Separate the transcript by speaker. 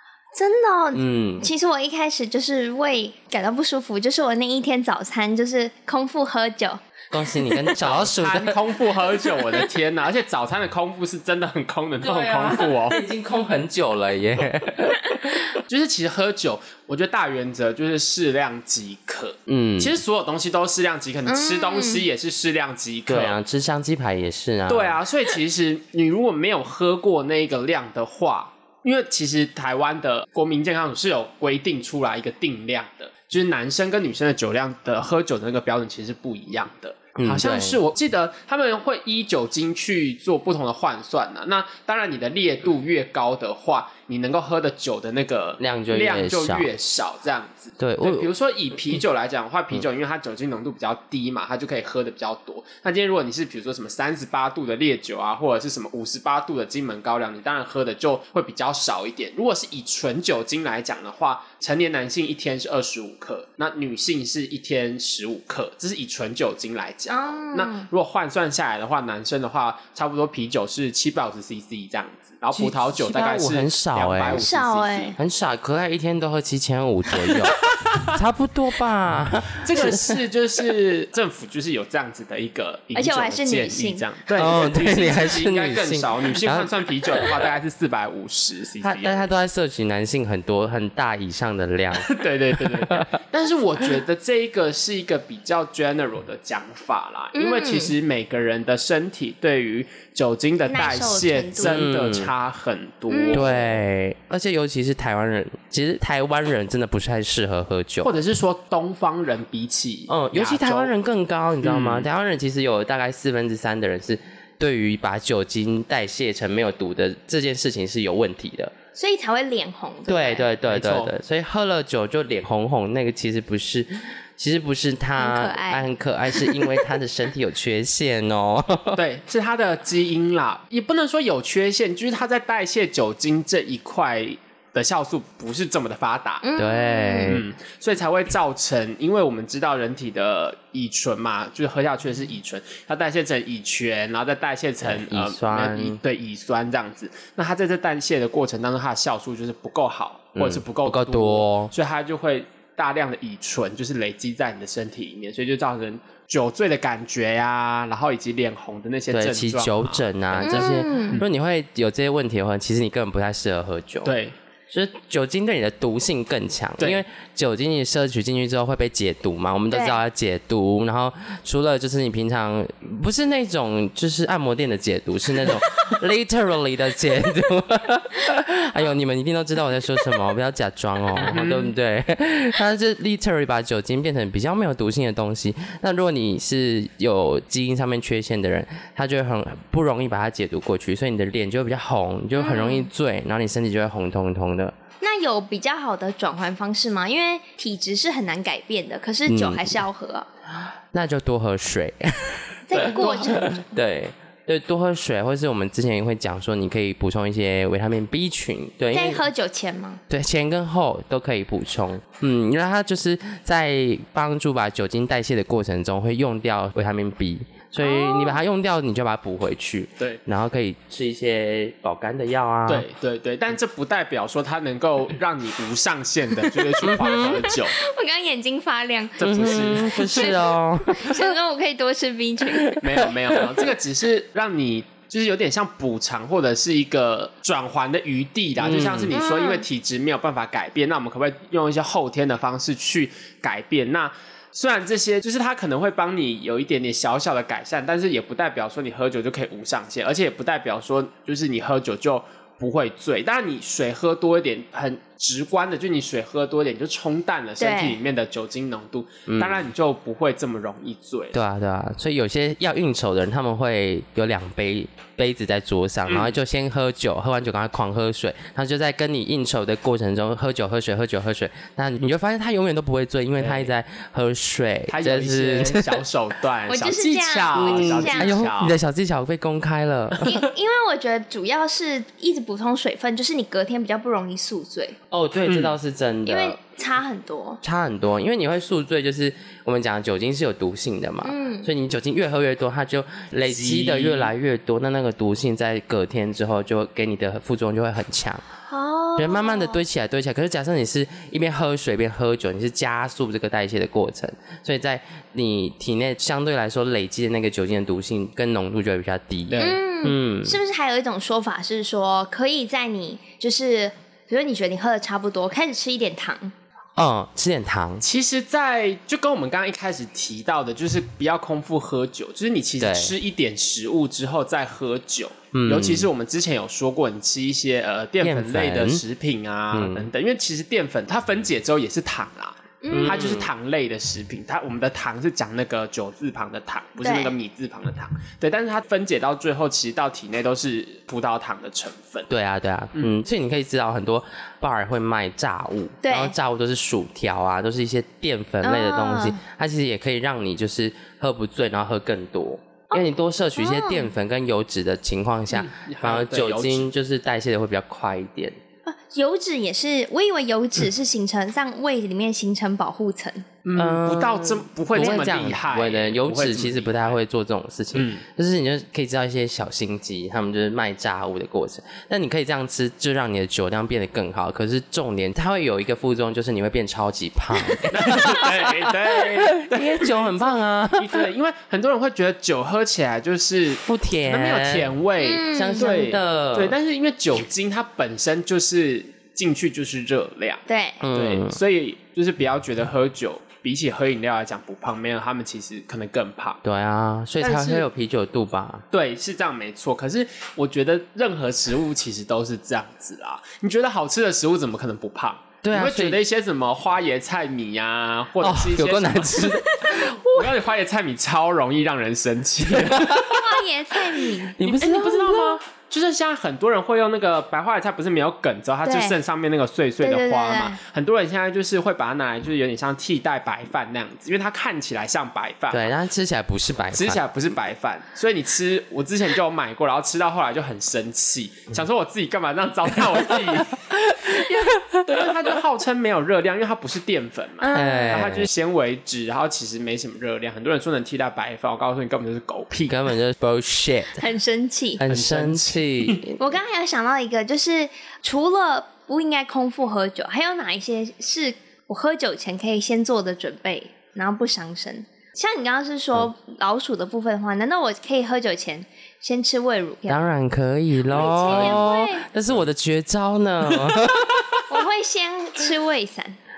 Speaker 1: 真的哦。
Speaker 2: 嗯，
Speaker 1: 其实我一开始就是胃感到不舒服，就是我那一天早餐就是空腹喝酒，
Speaker 2: 恭喜你跟小老 鼠
Speaker 3: 含
Speaker 2: 的，
Speaker 3: 啊空腹喝酒，我的天哪！而且早餐的空腹是真的很空的那种
Speaker 2: 对啊
Speaker 3: 空腹 哦、
Speaker 2: 已经空很久了耶。
Speaker 3: 就是其实喝酒，我觉得大原则就是适量即可。
Speaker 2: 嗯，
Speaker 3: 其实所有东西都适量即可，你吃东
Speaker 1: 嗯
Speaker 3: 西也是适量即可。
Speaker 2: 对啊，吃香鸡排也是啊。
Speaker 3: 对，啊，所以其实你如果没有喝过那个量的话，因为其实台湾的国民健康署是有规定出来一个定量的，就是男生跟女生的酒量的喝酒的那个标准其实是不一样的。
Speaker 2: 嗯
Speaker 3: 好像
Speaker 2: 对
Speaker 3: 是我记得他们会依酒精去做不同的换算呢、那当然，你的烈度越高的话，你能够喝的酒的那个
Speaker 2: 量就越
Speaker 3: 量就
Speaker 2: 少
Speaker 3: 越少，这样子。
Speaker 2: 对
Speaker 3: 对，比
Speaker 2: 我嗯
Speaker 3: 如说以啤酒来讲的话，啤酒因为它酒精浓度比较低嘛，它就可以喝的比较多。那今天如果你是比如说什么三十八度的烈酒啊，或者是什么五十八度的金门高粱，你当然喝的就会比较少一点。如果是以纯酒精来讲的话，成年男性一天是二十五克，那女性是一天十五克，这是以纯酒精来
Speaker 2: 啊
Speaker 3: 讲。
Speaker 1: 哦
Speaker 3: 那如果换算下来的话，男生的话，差不多啤酒是七百五十 CC 这样子，然后葡萄酒大概是
Speaker 2: 750很少欸
Speaker 3: 250 CC
Speaker 1: 少欸
Speaker 2: 很少，可爱一天都喝七千五左 右，差不多吧。
Speaker 3: 这个 是就是政府就是有这样子的一个饮酒的
Speaker 1: 而且我还是
Speaker 3: 建
Speaker 1: 女
Speaker 3: 议
Speaker 1: 性
Speaker 3: 这样对
Speaker 2: 哦对
Speaker 3: 女性
Speaker 2: 你还
Speaker 3: 其实
Speaker 2: 是
Speaker 3: 应该
Speaker 2: 女
Speaker 3: 更
Speaker 2: 性
Speaker 3: 少，女性
Speaker 2: 然后
Speaker 3: 换算啤酒的话大概是四百五十 CC，
Speaker 2: 他但他都在摄取男性很多很大以上的 量。
Speaker 3: 对对对对对。但是我觉得这一个是一个比较 general 的讲法啦，
Speaker 1: 嗯
Speaker 3: 因为其实每个人的身体对于酒精的代谢
Speaker 2: 程
Speaker 1: 耐受
Speaker 3: 真
Speaker 2: 度
Speaker 3: 的差很多。
Speaker 1: 嗯
Speaker 2: 对，而且尤其是台湾人，其实台湾人真的不太适合喝酒
Speaker 3: 或。者是说东方人比起
Speaker 2: 嗯，尤其
Speaker 3: 亚洲
Speaker 2: 台湾人更高，你知道吗？
Speaker 3: 嗯
Speaker 2: 台湾人其实有大概四分之三的人是对于把酒精代谢成没有毒的这件事情是有问题的。
Speaker 1: 所以才会脸红。
Speaker 2: 对
Speaker 1: 对不对
Speaker 2: 对对
Speaker 3: 没
Speaker 2: 对
Speaker 3: 错
Speaker 2: 对，所以喝了酒就脸红红，那个其实不是，其实不是他
Speaker 1: 很可爱
Speaker 2: 很可爱是因为他的身体有缺陷 哦。
Speaker 3: 对，是它的基因啦，也不能说有缺陷，就是它在代谢酒精这一块的酵素不是这么的发达，
Speaker 1: 嗯
Speaker 2: 对，
Speaker 3: 嗯，所以才会造成，因为我们知道人体的乙醇嘛，就是喝下去的是乙醇，它代谢成乙醛，然后再代谢成
Speaker 2: 乙
Speaker 3: 呃
Speaker 2: 酸
Speaker 3: 乙对乙酸这样子。那它在这代谢的过程当中，它的酵素就是不够好，或者是不够
Speaker 2: 嗯不够多
Speaker 3: 所以它就会大量的乙醇就是累积在你的身体里面，所以就造成酒醉的感觉呀、然后以及脸红的那些
Speaker 2: 对，
Speaker 3: 症
Speaker 2: 起
Speaker 3: 状、
Speaker 2: 酒，疹啊
Speaker 1: 嗯
Speaker 2: 这些，如果你会有这些问题的话，其实你根本不太适合喝酒。，
Speaker 3: 对，
Speaker 2: 就是酒精对你的毒性更强，
Speaker 3: 对
Speaker 2: 因为酒精你摄取进去之后会被解毒嘛，我们都
Speaker 1: 对
Speaker 2: 知道要解毒。然后除了就是你平常不是那种就是按摩店的解毒，是那种 literally 的解毒。 哎呦，你们一定都知道我在说什么，不要假装哦，对不对？它是 literally 把酒精变成比较没有毒性的东西。那如果你是有基因上面缺陷的人，它就会很不容易把它解毒过去，所以你的脸就会比较红，你就很容易醉，然后你身体就会红彤彤的。
Speaker 1: 那有比较好的转换方式吗？因为体质是很难改变的，可是
Speaker 2: 嗯
Speaker 1: 酒还是要喝啊、
Speaker 2: 那就多喝水，
Speaker 1: 这个过程，
Speaker 2: 对。对，多喝水，或是我们之前会讲说，你可以补充一些维他命 B 群，对，因
Speaker 1: 在
Speaker 2: 为
Speaker 1: 喝酒前吗？
Speaker 2: 对前跟后都可以补充，嗯，因为它就是在帮助把酒精代谢的过程中会用掉维他命 B，所以
Speaker 1: 哦
Speaker 2: 你把它用掉，你就把它补回去。
Speaker 3: 对
Speaker 2: 然后可以吃一些保肝的药啊。
Speaker 3: 对对对，但这不代表说它能够让你无上限 的就是去狂喝酒，
Speaker 1: 我刚刚眼睛发亮，
Speaker 3: 这不是
Speaker 2: 嗯，不是哦，
Speaker 1: 想说我可以多吃 B 群。
Speaker 3: 没有没有没有，这个只是让你。就是有点像补偿或者是一个转环的余地啦，
Speaker 2: 嗯
Speaker 3: 就像是你说，因为体质没有办法改变，那我们可不可以用一些后天的方式去改变？那虽然这些就是它可能会帮你有一点点小小的改善，但是也不代表说你喝酒就可以无上限，而且也不代表说就是你喝酒就不会醉。当然，你水喝多一点，很直观的，就你水喝多一点，你就冲淡了身体里面的酒精浓度，当然你就不会这么容易醉。
Speaker 2: 对啊，对啊，所以有些要应酬的人，他们会有两杯杯子在桌上，然后就先喝酒，喝完酒赶快狂喝水，他就在跟你应酬的过程中喝酒、喝水、喝酒、喝水，那你就发现他永远都不会醉，因为他一直在喝水，
Speaker 3: 他有
Speaker 2: 这
Speaker 3: 一
Speaker 2: 是
Speaker 3: 些。小手段、
Speaker 1: 我
Speaker 3: 小
Speaker 1: 就是
Speaker 3: 技
Speaker 1: 这样
Speaker 3: 巧、
Speaker 1: 我就是
Speaker 3: 小
Speaker 1: 这
Speaker 3: 技
Speaker 1: 样嗯
Speaker 2: 哎呦，
Speaker 3: 巧
Speaker 2: 你的。小技巧被公开了，
Speaker 1: 因因为我觉得主要是一直补充水分，就是你隔天比较不容易宿醉，
Speaker 2: 哦，对，啊这倒是真的，
Speaker 1: 因为差很多。
Speaker 2: 差很多，因为你会宿醉，就是我们讲酒精是有毒性的嘛，
Speaker 1: 嗯
Speaker 2: 所以你酒精越喝越多，它就累积的越来越多，那那个毒性在隔天之后就给你的副作用就会很强，
Speaker 1: 哦，
Speaker 2: 所以慢慢的堆起来堆起来。可是假设你是一边喝水一边喝酒，你是加速这个代谢的过程，所以在你体内相对来说累积的那个酒精的毒性跟浓度就会比较低。
Speaker 3: 对，
Speaker 2: 嗯，
Speaker 1: 是不是还有一种说法是说，可以在你就是，比如你觉得你喝的差不多，开始吃一点糖，
Speaker 2: 哦，吃点糖，
Speaker 3: 其实在，就跟我们刚刚一开始提到的，就是不要空腹喝酒，就是你其
Speaker 2: 对
Speaker 3: 实吃一点食物之后再喝酒，
Speaker 2: 嗯
Speaker 3: 尤其是我们之前有说过，你吃一些呃淀
Speaker 2: 淀
Speaker 3: 粉类的
Speaker 2: 粉
Speaker 3: 食品啊
Speaker 2: 嗯
Speaker 3: 等等，因为其实淀粉它分解之后也是糖啦。
Speaker 1: 嗯
Speaker 3: 它就是糖类的食品，它我们的糖是讲那个九字旁的糖，不是
Speaker 1: 对
Speaker 3: 那个米字旁的糖。对，但是它分解到最后，其实到体内都是葡萄糖的成分。
Speaker 2: 对啊，对啊，嗯，所以你可以知道很多 bar 会卖炸物，
Speaker 1: 对
Speaker 2: 然后炸物都是薯条啊，都是一些淀粉类的东西，
Speaker 3: 嗯
Speaker 1: 啊
Speaker 2: 它其实也可以让你就是喝不醉，然后喝更多。因为你多摄取一些淀粉跟油脂的情况下，
Speaker 3: 哦嗯
Speaker 2: 反而
Speaker 3: 对油
Speaker 2: 酒
Speaker 3: 脂
Speaker 2: 精就是代谢的会比较快一点。
Speaker 1: 啊油脂也是，我以为油脂是形成让胃里面形成保护层，
Speaker 3: 嗯，不到这不会
Speaker 2: 不
Speaker 3: 这
Speaker 2: 会
Speaker 3: 么
Speaker 2: 这样
Speaker 3: 厉害，
Speaker 2: 不会的，油
Speaker 3: 不会
Speaker 2: 脂
Speaker 3: 这么
Speaker 2: 其实不太会做这种事情。
Speaker 3: 嗯
Speaker 2: 就是你就可以知道一些小心机，他们就是卖炸物的过程。但你可以这样吃，就让你的酒量变得更好。可是重点，它会有一个副作用，就是你会变超级胖。
Speaker 3: 对对
Speaker 2: 因为酒很胖啊，
Speaker 3: 对对，因为很多人会觉得酒喝起来就是
Speaker 2: 不甜，
Speaker 3: 那没有，甜味，
Speaker 1: 嗯
Speaker 2: 香香
Speaker 3: 对
Speaker 2: 的，
Speaker 3: 对，但是因为酒精它本身就是进去就是热量，
Speaker 1: 对，
Speaker 2: 嗯
Speaker 3: 对，，所以就是不要觉得喝酒比起喝饮料来讲不胖，没有他们其实可能更胖。
Speaker 2: 对啊，所以才
Speaker 3: 但是
Speaker 2: 会有啤酒肚吧？
Speaker 3: 对，是这样没错。可是我觉得任何食物其实都是这样子啦。你觉得好吃的食物怎么可能不胖？
Speaker 2: 对啊
Speaker 3: 你会
Speaker 2: 所以
Speaker 3: 觉得一些什么花椰菜米呀、或者
Speaker 2: 哦
Speaker 3: 是一，些
Speaker 2: 有
Speaker 3: 什
Speaker 2: 够
Speaker 3: 么、
Speaker 2: 难吃，
Speaker 3: 我告诉你，花椰菜米超容易让人生气。
Speaker 1: 花椰菜米，
Speaker 2: 你不
Speaker 3: 哎、
Speaker 2: 知道
Speaker 3: 你不知道吗？就是现在很多人会用那个白花椰菜，不是没有梗之后，它就
Speaker 1: 对
Speaker 3: 剩上面那个碎碎的
Speaker 1: 对对对
Speaker 3: 花嘛。
Speaker 1: 对
Speaker 3: 很多人现在就是会把它拿来，就是有点像替代白饭那样子，因为它看起来像白饭，
Speaker 2: 对，但是吃起来不是白饭，
Speaker 3: 吃起来不是白饭，所以你吃，我之前就有买过，然后吃到后来就很生气，
Speaker 2: 嗯
Speaker 3: 想说我自己干嘛这样糟蹋我自己？ 对，因为它就号称没有热量，因为它不是淀粉嘛，然后它就是
Speaker 2: 哎，
Speaker 3: 纤维质，然后其实没什么热量。很多人说能替代白饭，我告诉你根本就是狗屁。
Speaker 2: 根本就是 bullshit，
Speaker 1: 很生气。
Speaker 2: 很生 气。
Speaker 1: 我刚刚还有想到一个，就是除了不应该空腹喝酒，还有哪一些是我喝酒前可以先做的准备，然后不伤身？像你刚刚是说
Speaker 3: 嗯
Speaker 1: 老鼠的部分的话，难道我可以喝酒前先吃胃乳
Speaker 3: 啊
Speaker 1: 片？
Speaker 2: 当然可以
Speaker 1: 我
Speaker 2: 喽
Speaker 1: 以前也会，
Speaker 2: 但是我的绝招呢？
Speaker 1: 我会先吃胃散，